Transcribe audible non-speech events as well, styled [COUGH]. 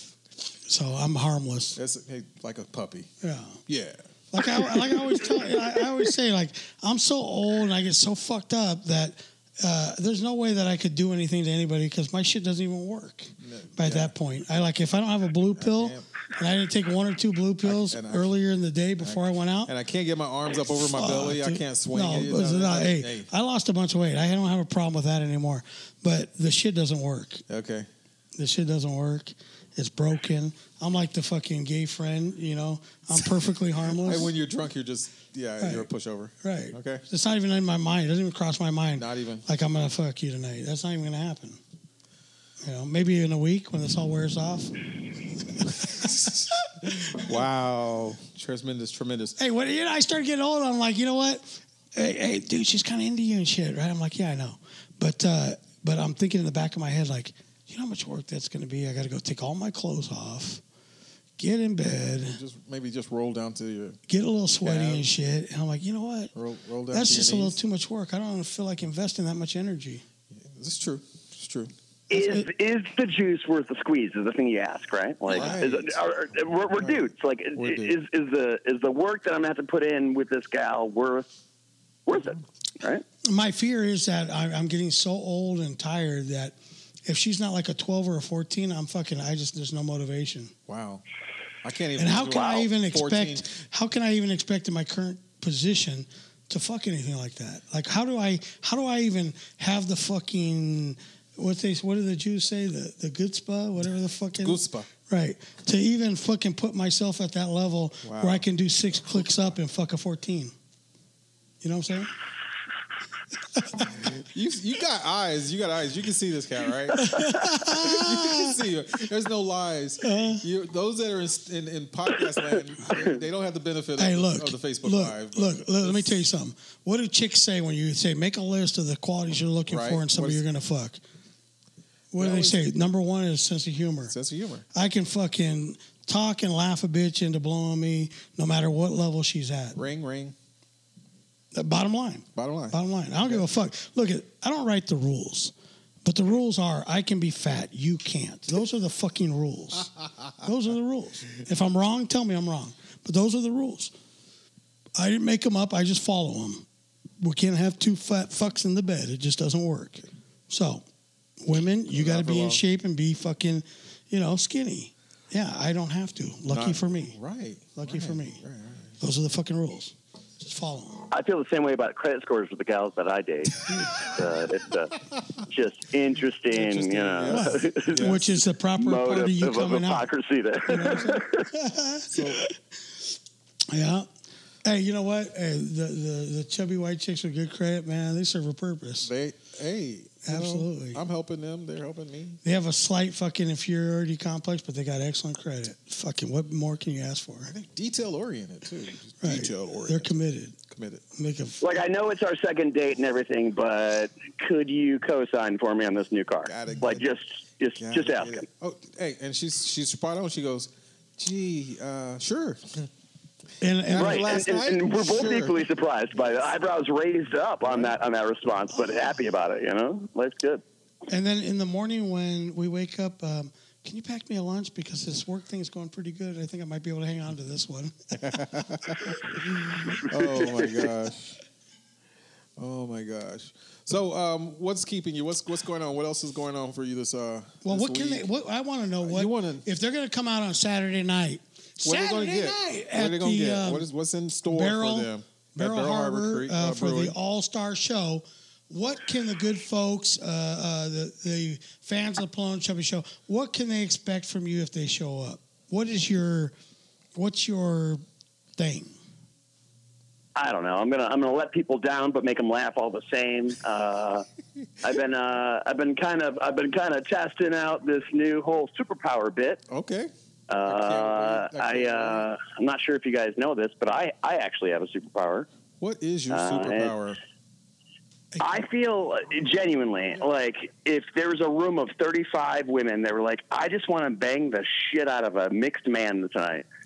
So I'm harmless. that's hey, like a puppy. Yeah. Yeah, Like I like I always tell, I, I always say like I'm so old and I get so fucked up that. Uh, there's no way that I could do anything to anybody because my shit doesn't even work No, by yeah. that point. I like if I don't have a blue pill, can't. and I didn't take one or two blue pills and I- earlier in the day before I, went out. and I can't get my arms up over my Fuck, belly. I dude. can't swing. No, it. listen, No, no, no, hey, hey. I lost a bunch of weight. I don't have a problem with that anymore. But the shit doesn't work. Okay, The shit doesn't work. It's broken. I'm like the fucking gay friend, you know. I'm [LAUGHS] perfectly harmless. Hey, when you're drunk, you're just yeah, Right. you're a pushover. right. Okay, It's not even in my mind. It doesn't even cross my mind. not even. Like I'm gonna fuck you tonight. That's not even gonna happen. You know, maybe in a week when this all wears off. Wow. Tremendous, tremendous. hey, when you know, I started getting old, I'm like, you know what? Hey, hey dude, she's kind of into you and shit, right? I'm like, yeah, I know. But uh, but I'm thinking in the back of my head, like, you know how much work that's going to be? I got to go take all my clothes off, get in bed, Just maybe just roll down to your get a little sweaty Yeah. and shit. And I'm like, you know what? roll, roll down. That's to your just a little knees. too much work. I don't feel like investing that much energy. This is true. It's true. Is is the juice worth the squeeze? Is the thing you ask, right? Like, is it, Right. are, are- we're, we're Right. dudes. Like, We're is, dudes. is the is the work that I'm gonna have to put in with this gal worth worth it? Right? my fear is that I- I'm getting so old and tired that if she's not like a 12 or a 14, I'm fucking, I just, there's no motivation. Wow. I can't even. And how do can I it. even 14. expect, how can I even expect in my current position to fuck anything like that? Like, how do I, how do I even have the fucking, what they, what do the Jews say? The, the gutzpah, whatever the fucking, Goospa. right. To even fucking put myself at that level Wow. where I can do six clicks up and fuck a 14. You know what I'm saying? You you got eyes. You got eyes. You can see this cat, right? [LAUGHS] you can see it. There's no lies. You, those that are in, in, in podcast land, they- they don't have the benefit Hey, of, look, of the Facebook look, Live. but Look, look, let me tell you something. What do chicks say when you say make a list of the qualities you're looking Right. for in somebody What's- you're gonna fuck? What do They they always- say? Number one is sense of humor. sense of humor. I can fucking talk and laugh a bitch into blowing me, no matter what level she's at. Ring, ring. The bottom line. Bottom line. Bottom line. I don't give a fuck. Look, at I don't write the rules, but the rules are I can be fat, you can't. Those are the fucking rules. those are the rules. If I'm wrong, tell me I'm wrong. But those are the rules. I didn't make them up. I just follow them. We can't have two fat fucks in the bed. It just doesn't work. So, women, you Not got to for be in long. shape and be fucking, you know, skinny. Yeah, I don't have to. Lucky Not- for me. Right. Lucky for right, me. Right, right. Those are the fucking rules. Just follow them. I feel the same way about credit scores with the gals that I [LAUGHS] date. it's uh, it's uh, just interesting, Interesting, you know, [LAUGHS] yes. Yes. Which is the proper part of motive you of, of coming out. hypocrisy there. [LAUGHS] So [LAUGHS] Yeah. Hey, you know what? Hey, the, the, the chubby white chicks with good credit, man, they serve a purpose. they, hey, you know, Absolutely. I'm helping them. They're helping me. They have a slight fucking inferiority complex, but they got excellent credit. Fucking, what more can you ask for? Detail oriented too. Just Right. Detail They're oriented. committed. committed. Make a like, I know it's our second date and everything, but could you co-sign for me on this new car? Gotta get- like, just just Yeah, just yeah, ask yeah. him. Oh, hey, and she's she's spot on. She goes, "Gee, uh, sure." and, and Right. Right, last and, and, night? and we're both Sure. equally surprised by the eyebrows raised up on that on that response, but happy about it. You know, life's good. and then in the morning when we wake up, um, can you pack me a lunch because this work thing's going pretty good. I think I might be able to hang on to this one. Oh my gosh. Oh my gosh. So, um, what's keeping you? What's what's going on? What else is going on for you this uh? Well, this what can week? they? What I want to know what You wanna- if they're going to come out on Saturday night? What are they Saturday gonna get? night What are at they gonna the get? um, what is what's in store Barrel- for them? At Barrel, Harbor, Creek, uh, for Brewery. the All Star Show. What can the good folks, uh, uh, the, the fans of the Polo and Chubby Show, what can they expect from you if they show up? What is your, what's your thing? I don't know. I'm gonna I'm gonna let people down, but make them laugh all the same. Uh, I've been uh, I've been kind of I've been kind of testing out this new whole superpower bit. okay. Uh, I can't wait. I I can't uh, I'm not sure if you guys know this, but I I actually have a superpower. What is your Uh, superpower? I feel uh, genuinely like if there was a room of 35 women that were like, I just want to bang the shit out of a mixed man tonight.